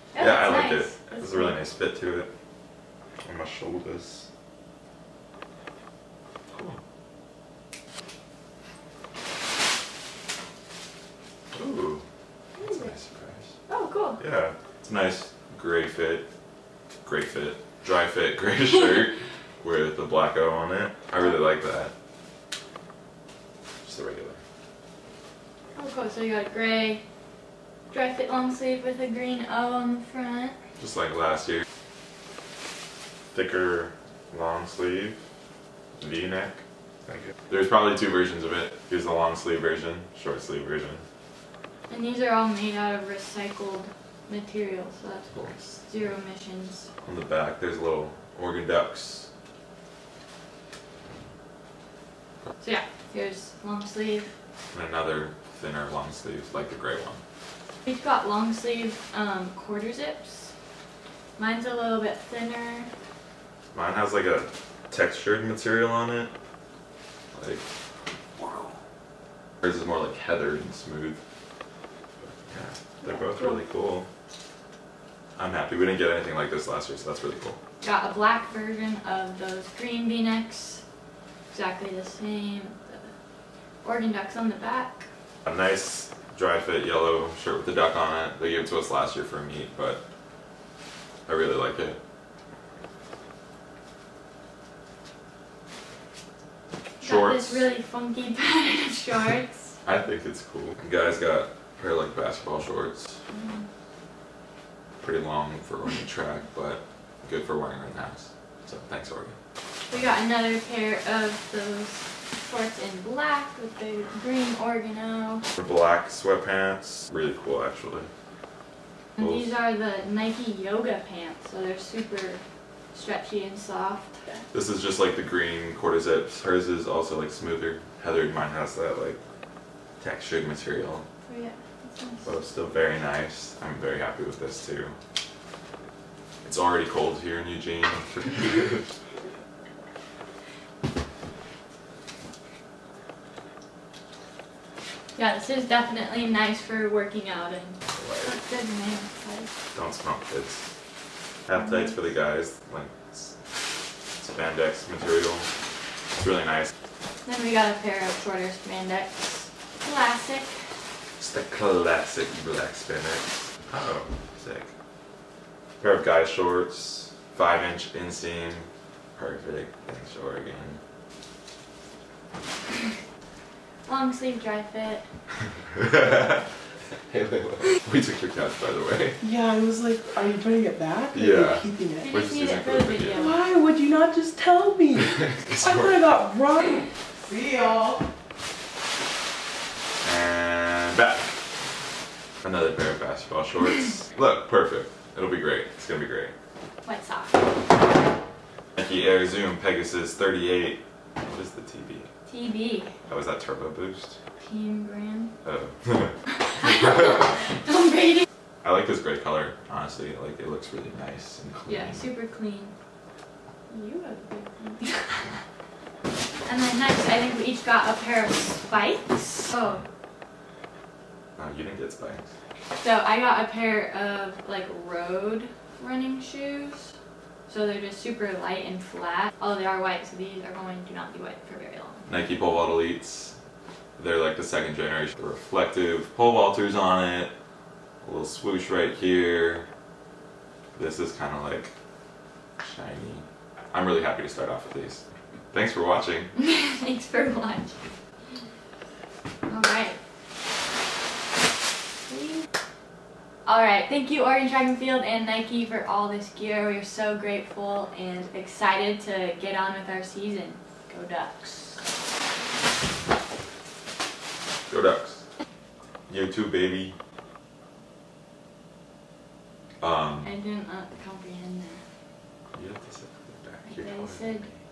Yeah, I looks like it. That's There's a really nice fit to it. On my shoulders. Cool. Ooh, that's a nice surprise. Oh, cool. Yeah, it's a nice gray fit, gray fit, Dri-FIT gray shirt with the black O on it. I really like that. Just the regular. Oh, cool. So you got a gray Dri-FIT long sleeve with a green O on the front. Just like last year. Thicker long sleeve, V-neck. Thank you. There's probably two versions of it. Here's the long sleeve version, short sleeve version. And these are all made out of recycled material, so that's Cool. zero emissions. On the back, there's little Oregon ducks. So yeah, here's long sleeve. And another thinner long sleeve, like the gray one. We've got long sleeve um, quarter zips. Mine's a little bit thinner. Mine has like a textured material on it. Like, wow. hers is more like heathered and smooth. Yeah, they're both really cool. I'm happy. We didn't get anything like this last year, so that's really cool. Got a black version of those green V-necks. Exactly the same. The Oregon ducks on the back. A nice Dri-FIT yellow shirt with the duck on it. They gave it to us last year for a meet, but I really like it. Got Shorts. this really funky pattern of shorts. I think it's cool. You guy's got pair of like basketball shorts. Pretty long for running track, but good for wearing around the house. So thanks, Oregon. We got another pair of those shorts in black with the green organo. The black sweatpants, really cool actually. And these are the Nike yoga pants, so they're super stretchy and soft. This is just like the green quarter zips. Hers is also like smoother. Heathered, mine has that like textured material. So yeah. But it's still very nice. I'm very happy with this too. It's already cold here in Eugene. Yeah, this is definitely nice for working out and good man. Don't smoke, kids. Half tights for the guys, like spandex material. It's really nice. Then we got a pair of shorter spandex. Classic. It's the classic black spandex. Oh, sick. Pair of guy shorts, five inch inseam. Perfect. Thanks, Oregon. Long sleeve Dri-FIT. hey, Layla. We took your couch, by the way. Yeah, I was like, are you putting it back? Or Are Yeah. you keeping We it? Just need it for for the the video. video. Why would you not just tell me? I It's could have got wrong. See y'all. Another pair of basketball shorts. Look, perfect. It'll be great. It's gonna be great. White socks. Nike Air Zoom Pegasus 38. What is the TB? TB. Oh, was that Turbo Boost? Team brand. Oh. Tom Brady. I like this gray color, honestly. Like, it looks really nice and clean. Yeah, super clean. You have a big one. and then next, I think we each got a pair of spikes. Oh, No, you didn't get spikes. so I got a pair of like road running shoes. So they're just super light and flat. Oh, they are white, so these are going to not be white for very long. Nike Pole Vault Elites. They're like the second generation. The reflective pole vaulters on it. A little swoosh right here. This is kind of like shiny. I'm really happy to start off with these. Thanks for watching. Thanks for watching. Alright. Alright, thank you Oregon Track and Field and Nike for all this gear. We are so grateful and excited to get on with our season. Go Ducks. Go Ducks. You too, baby. Um, I didn't uh, comprehend that. you have to sit back I here. thought you said,